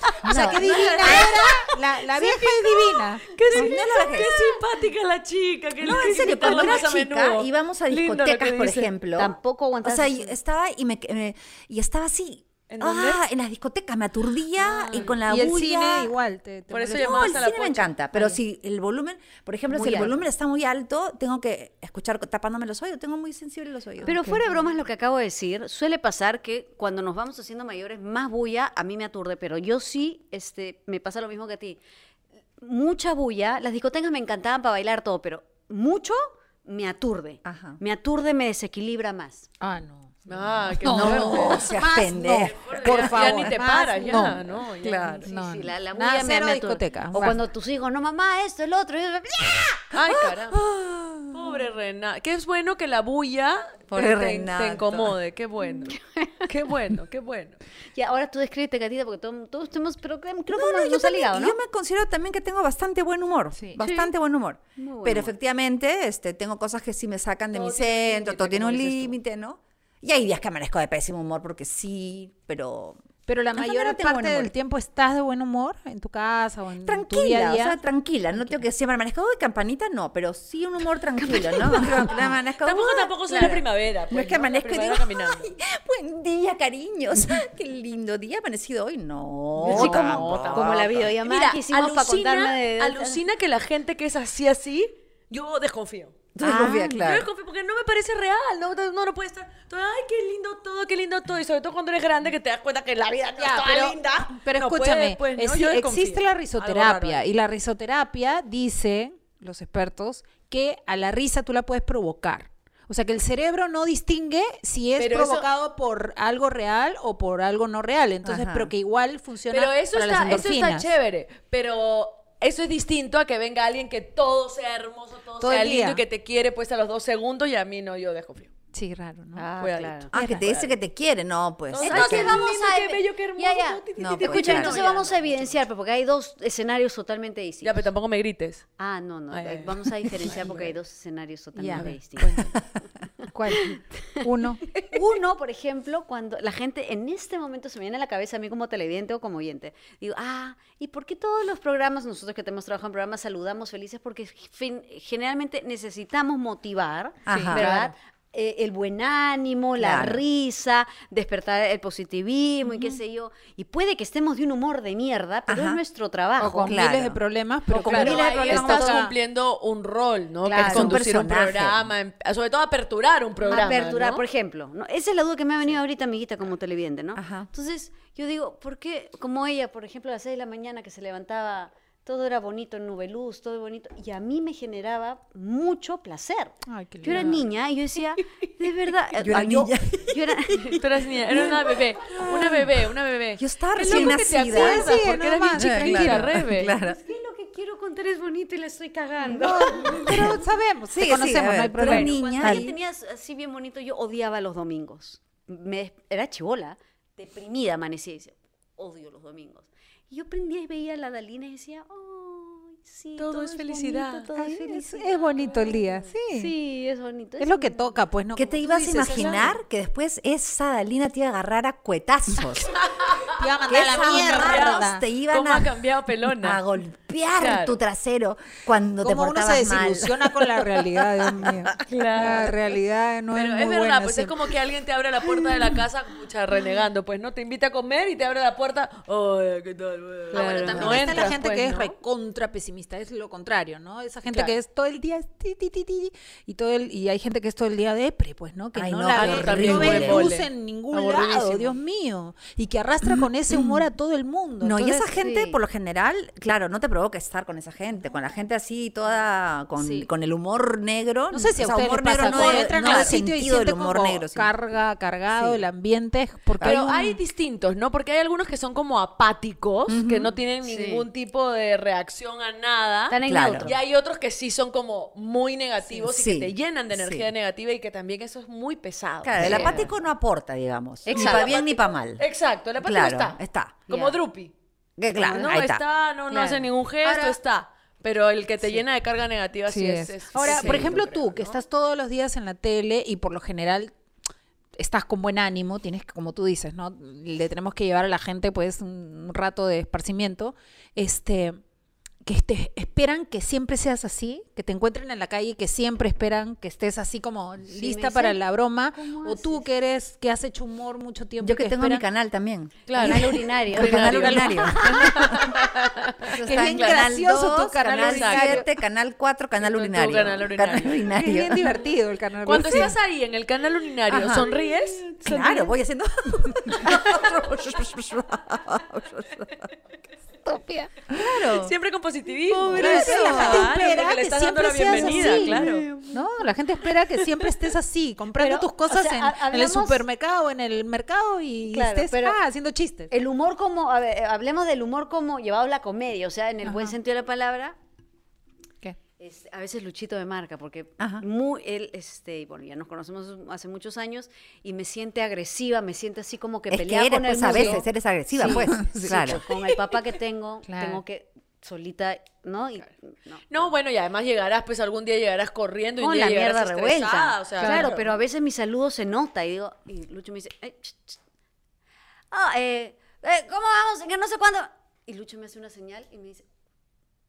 O sea, qué divina era. La, la vieja es divina. Qué, Sí, divina, no la dejé. qué simpática la chica. Que No, hay en que serio, cuando invitarla era más a chica menudo. íbamos a Lindo lo que discotecas, por dice. ejemplo. Tampoco O aguantabas sea, el y estaba y me, me- y estaba así. ¿En dónde? Ah. ah, en las discotecas me aturdía y con la y el bulla. cine igual. Te, te Por eso molesta. llamaba- No, el Llamabas a la cine me pocha. encanta, pero si el volumen, por ejemplo, Muy si el alto. volumen está muy alto, tengo que escuchar co- tapándome los oídos, tengo muy sensible los oídos. Pero fuera de bromas lo que acabo de decir, suele pasar que cuando nos vamos haciendo mayores, más bulla a mí me aturde, pero yo sí, este, me pasa lo mismo que a ti. Mucha bulla, las discotecas me encantaban para bailar todo, pero mucho me aturde. Ajá. Me aturde, me desequilibra más. Ah, no. Ah, qué No, No, fuerte. seas Más no. pendeja. por Ya- Ya favor. ni te Más paras, no. ya, no. ya. Claro. Sí, No, sí, no. la, la Nada, bulla me- cero me atur- discoteca. O Basta. cuando tus hijos, no mamá, esto, el otro. y- Ay, caramba. Pobre Renato. Qué es bueno que la bulla te, Pobre te- Renato. te incomode. Qué bueno. Qué bueno, qué bueno. Y ahora tú descríbete, Catita, porque todo- todos tenemos, pero creo, creo No, que no, no, yo, nos ha también- ligado, ¿no? yo me considero también que tengo bastante buen humor. Sí. Bastante buen humor. Muy buen Pero humor. efectivamente, este, tengo cosas que sí me sacan de Todo mi tiene un centro, límite, todo tiene como un dices tú. límite, ¿no? Y hay días que amanezco de pésimo humor porque sí, pero Pero la En mayor general tengo buen parte del humor. tiempo estás de buen humor en tu casa o en tu día tranquila, a o día. sea, tranquila. No tengo que siempre amanezco de campanita, no, pero sí un humor tranquilo, ¿no? Tranquila, amanezco, Tampoco, "Ah", tampoco soy claro. la primavera. no pues, es que La amanezco y primavera digo, caminando. "Ay, buen día, cariños. Qué lindo día ha amanecido hoy. No, Así como, tampoco. como la videollamada Mira, que hicimos para contarme de... alucina que la gente que es así, así, yo desconfío. Tú desconfías, Ah, claro. Yo desconfío porque no me parece real. No, no, no, no puede estar. todo, Ay, qué lindo todo, qué lindo todo. Y sobre todo cuando eres grande que te das cuenta que la vida no Ya, es toda pero, linda. pero No, escúchame, puede, pues, ¿no? exi- Yo desconfío. existe la Algo risoterapia raro. y la risoterapia dice, los expertos, que a la risa tú la puedes provocar. O sea que el cerebro no distingue si es Pero eso- provocado por algo real o por algo no real. Entonces, Ajá. pero que igual funciona Pero eso para está, las eso está endorfinas. chévere. Pero eso es distinto a que venga alguien que todo sea hermoso, todo, Todo sea el día. lindo y que te quiere pues a los dos segundos y a mí no, yo desconfío. Sí, raro, ¿no? Ah, Cuidadito. claro. Ah, que te dice que te quiere, no, pues. Entonces, hay que- Entonces vamos lindo, a... qué bello, qué hermoso, ya, ya. ti, ti, No, ti, pues, ti, Escucha, ti, entonces no, ya, vamos no. a evidenciar, pues, porque hay dos escenarios totalmente Ya, distintos. pero tampoco me grites. Ah, no, no, Ay, ay, ay. vamos a diferenciar porque hay dos escenarios Ya. totalmente distintos. ¿Cuál? Uno. Uno, por ejemplo, cuando la gente en este momento se me viene a la cabeza a mí como televidente o como oyente, digo, ah, ¿y por qué todos los programas, nosotros que tenemos trabajo en programas, saludamos felices? Porque fin- generalmente necesitamos motivar, Ajá. ¿verdad? Eh, el buen ánimo, la Claro. risa, despertar el positivismo y qué sé yo. Y puede que estemos de un humor de mierda, pero es Ajá. nuestro O trabajo. con Claro. miles de problemas, pero con claro, miles de ahí problemas estás todos. cumpliendo un rol, ¿no? Claro. Que es conducir un, personaje. programa, em- sobre todo aperturar un programa. aperturar, ¿no? por ejemplo. ¿no? Esa es la duda que me ha venido ahorita, amiguita, como televidente, ¿no? Ajá. Entonces, yo digo, ¿por qué? Como ella, por ejemplo, a las 6 de la mañana que se levantaba, todo era bonito, nube luz, todo bonito, y a mí me generaba mucho placer. Ay, qué yo era lindo. niña y yo decía, de verdad, Yo era ah, niña. yo era- Tú eras niña, era una bebé, una bebé, una bebé. Yo estaba Qué recién loco que te nacida. acuerdas, Sí, sí, porque eras bien nomás. chiquitita, Claro, Rebe. claro. Es que lo que quiero contar es bonito y la estoy cagando. Pero sabemos, sí, Sigue, sigue, a conocemos, ver, no hay tú eres problema. niña. Cuando Ahí. ella tenía así bien bonito, yo odiaba los domingos. Me, des- era chivola, deprimida amanecía y decía, odio los domingos. Y yo prendía y veía a la Dalina y decía, ¡ay, sí! Todo es felicidad. bonito, todo Ay, es Ah, es, felicidad. es bonito el día, sí. Sí, es bonito. Es lo que toca, pues, ¿no? Que Como te tú ibas a dices, es la- imaginar que después esa Dalina te iba a agarrar a cuetazos. Ah, Te iba a que mandar a esa la mierda. mierda te iban ¿Cómo ha a, cambiado pelona? a golpear Claro. tu trasero cuando te Como uno se portabas mal. desilusiona con la realidad, Dios mío. La realidad no Pero es muy es verdad, buena pues es siempre. como que alguien te abre la puerta de la casa, pucha, renegando, pues, ¿no? Te invita a comer y te abre la puerta, ¡ay, qué tal! güey?". Ah, bueno, también No está entras, la gente pues, que es ¿no? recontra pesimista, es lo contrario, ¿no? Esa gente Claro. que es todo el día ti, ti, ti, ti, y todo el, y hay gente que es todo el día depre, pues, ¿no? Que Ay, no, no, la qué ve- horrible. no ve luz Embole. en ningún lado, Aburridísimo. Dios mío, y que arrastra con ese humor a todo el mundo. No, y Entonces, esa gente, sí. por lo general, claro, no te provoca estar con esa gente. Con la gente así, toda con, Sí. con el humor negro. no sé si o a sea, ustedes humor les pasa, negro no, cuando de- entran no al de sitio y sentido del sienten humor como negro. sí. carga, cargado, Sí. el ambiente, es porque Pero hay un- hay distintos, ¿no? Porque hay algunos que son como apáticos, que no tienen Sí. ningún tipo de reacción a nada. Tan en Claro. neutro. Y hay otros que sí son como muy negativos Sí. y que te llenan de energía Sí. negativa y que también eso es muy pesado. Claro, el Sí. apático no aporta, digamos. Ni Exacto. para bien ni para mal. Exacto, el apático Claro, está. está. Como Ya. Drupi. Que claro, no ahí está, está. no, no Claro. hace ningún gesto, Ahora- está. Pero el que te llena de carga negativa sí, Así es. es. es- Ahora, sí, por yo ejemplo, creo, tú, que ¿no? estás todos los días en la tele y por lo general estás con buen ánimo, tienes que, como tú dices, ¿no? Le tenemos que llevar a la gente, pues, un rato de esparcimiento. Este, que te esperan que siempre seas así, que te encuentren en la calle, que siempre esperan que estés así como lista dice, para la broma. ¿cómo O tú haces? que eres, que has hecho humor mucho tiempo. Yo que tengo mi esperan- canal también. Claro. Canal urinario. El canal Urinario. urinario. Eso está bien en canal gracioso tu 2, canal canal urinario. 7, canal 4, canal Tu- tu urinario. canal urinario. Canal Es urinario. bien divertido el canal. Cuando Sí. estás ahí en el canal urinario, Ajá. ¿sonríes? Claro, voy haciendo. estúpida. Claro. Siempre con positivismo. Pobrecita. Claro, Espera porque que le estás dando la siempre seas bienvenida, así. claro. No, la gente espera que siempre estés así, comprando Pero, tus cosas o sea, en, ha- en el hablamos- supermercado, en el mercado y Claro, estés pero- eh, ah, haciendo chistes. El humor como, a ver, eh, hablemos del humor como llevado a la comedia, o sea, en el buen sentido de la palabra, ¿Qué? Este, a veces Luchito me marca porque Ajá. muy él este y bueno ya nos conocemos hace muchos años y me siente agresiva me siente así como que Es que pelea eres, con el pues, a mundo. veces, eres agresiva, pues. Sí, Claro. pues, con el papá que tengo Claro. tengo que solita no y no. No, bueno, y además llegarás, pues algún día llegarás corriendo y un con día la llegarás mierda estresada, revuelta O sea, claro, pero a veces mi saludo se nota y digo y Lucho me dice "Ay, ch, ch". Ah, eh, eh, cómo vamos en que no sé cuándo y Lucho me hace una señal y me dice